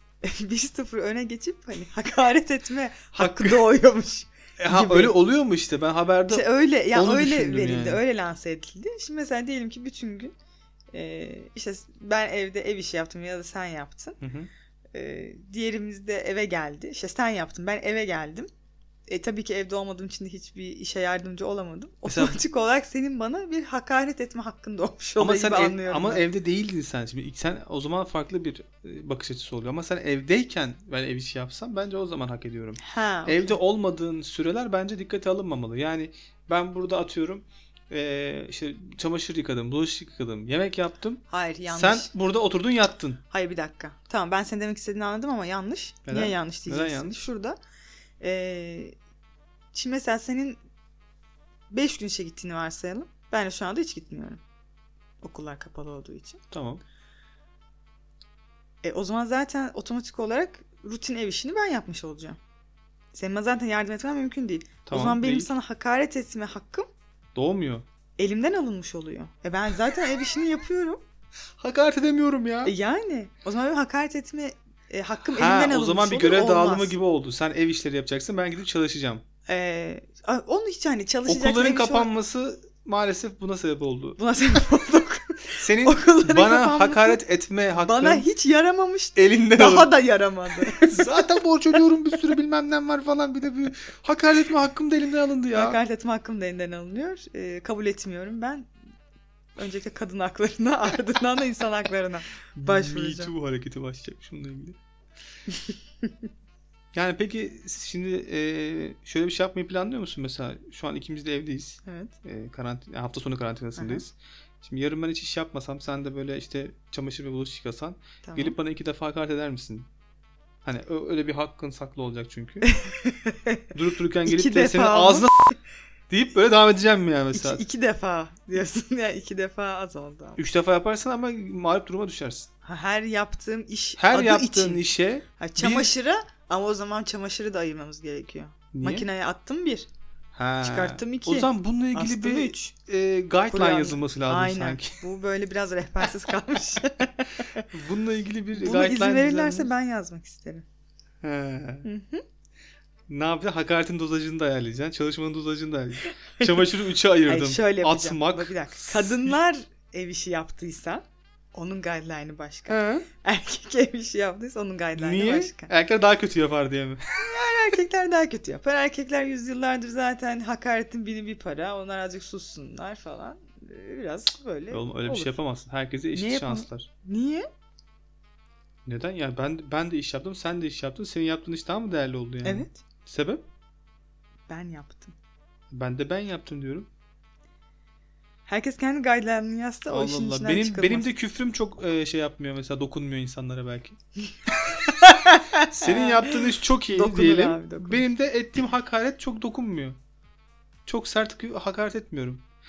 1-0 öne geçip hani hakaret etme hakkı doğuyormuş. E, ha, Gibi. öyle oluyor mu işte? Ben haberde İşte öyle ya Onu öyle düşündüm verildi, yani. öyle lanse edildi. Şimdi mesela diyelim ki bütün gün e, işte ben evde ev işi yaptım ya da sen yaptın. Hı hı. E, diğerimiz de eve geldi. İşte sen yaptın, ben eve geldim. E tabii ki evde olmadığım için de hiçbir işe yardımcı olamadım. Mesela- Otomatik olarak senin bana bir hakaret etme hakkın doğmuş ama oluyor sen gibi ev- anlıyorum. ama ben. evde değildin sen şimdi. Sen o zaman farklı bir e, bakış açısı oluyor. Ama sen evdeyken ben ev işi yapsam bence o zaman hak ediyorum. ha, okey. Evde olmadığın süreler bence dikkate alınmamalı. Yani ben burada atıyorum eee, işte çamaşır yıkadım, bulaşık yıkadım, yemek yaptım. Hayır yanlış. Sen burada oturdun yattın. Hayır bir dakika. Tamam ben senin demek istediğini anladım ama yanlış. Neden? Niye yanlış diyeceksin? yanlış? Şurada. Ee, şimdi mesela senin 5 gün işe gittiğini varsayalım. Ben de şu anda hiç gitmiyorum. Okullar kapalı olduğu için. Tamam. E, o zaman zaten otomatik olarak rutin ev işini ben yapmış olacağım. Senin bana zaten yardım etmen mümkün değil. Tamam. o zaman benim değil. sana hakaret etme hakkım Doğmuyor. elimden alınmış oluyor. E ben zaten ev işini yapıyorum. Hakaret edemiyorum ya. E yani o zaman benim hakaret etme e, hakkım elimden ha, alınmış o zaman bir olur, görev olmaz. dağılımı gibi oldu. Sen ev işleri yapacaksın, ben gidip çalışacağım. Ee, a- onu hiç hani çalışacaksın. Okulların ev işi olarak- kapanması maalesef buna sebep oldu. Buna sebep olduk. Senin Okulların bana kapanması hakaret etme hakkın Bana hiç yaramamıştı. elinden alın. Daha da yaramadı. Zaten borç ödüyorum bir sürü bilmem ne var falan. Bir de bir hakaret etme hakkım da elimden alındı ya. Hakaret etme hakkım da elinden alınıyor. Ee, kabul etmiyorum ben. Öncelikle kadın haklarına ardından da insan haklarına. Başvuracağım. Me Too hareketi başlayacak şununla ilgili. yani peki şimdi e, şöyle bir şey yapmayı planlıyor musun mesela? Şu an ikimiz de evdeyiz. Evet. E, karantin, hafta sonu karantinasındayız. Şimdi yarın ben hiç iş yapmasam sen de böyle işte çamaşır ve bulaşık yıkasan Tamam. gelip bana iki defa hakaret eder misin? Hani ö- öyle bir hakkın saklı olacak çünkü. Durup dururken gelip İki de senin defa mı? ağzına deyip böyle devam edeceğim mi yani mesela? İki, iki defa diyorsun ya iki defa az oldu. ama. Üç defa yaparsın ama mağlup duruma düşersin. Ha, Her yaptığım iş Her adı yaptığın için. işe Ha, çamaşıra ama o zaman çamaşırı da ayırmamız gerekiyor. niye? Makineye attım bir. Ha. Çıkarttım iki. O zaman bununla ilgili Astım bir üç. e, guideline Kur'an. yazılması lazım Aynen. sanki. Bu böyle biraz rehbersiz kalmış. Bununla ilgili bir Bunu guideline izin verirlerse düzenlenmiş. ben yazmak isterim. He. Hı Ne yapacaksın? Hakaretin dozajını da ayarlayacaksın. Çalışmanın dozajını da ayarlayacaksın. Çamaşırı üçe ayırdım. Hayır şöyle yapacağım. Atmak. Bak bir dakika. Kadınlar ev işi yaptıysa onun guideline'ı başka. He. Erkek ev işi yaptıysa onun guideline'ı Niye? başka. Erkekler daha kötü yapar diye mi? Erkekler daha kötü yapar. Erkekler yüzyıllardır zaten hakaretin bini bir para. Onlar azıcık sussunlar falan. Ee, Biraz böyle Oğlum öyle bir olur. şey yapamazsın. Herkese eşit Niye yapamam? şanslar. Niye? Neden ya? Ben ben de iş yaptım, sen de iş yaptın. Senin yaptığın iş daha mı değerli oldu yani? Evet. Sebep? Ben yaptım. Ben de ben yaptım diyorum. Herkes kendi guideline'ını yazsa o Allah işin Allah. içinden Benim çıkılmaz. benim de küfrüm çok e, şey yapmıyor mesela dokunmuyor insanlara belki. Senin yaptığın iş çok iyi Dokunur şey diyelim. abi, dokunur. Benim de ettiğim hakaret çok dokunmuyor. Çok sert kı- hakaret etmiyorum.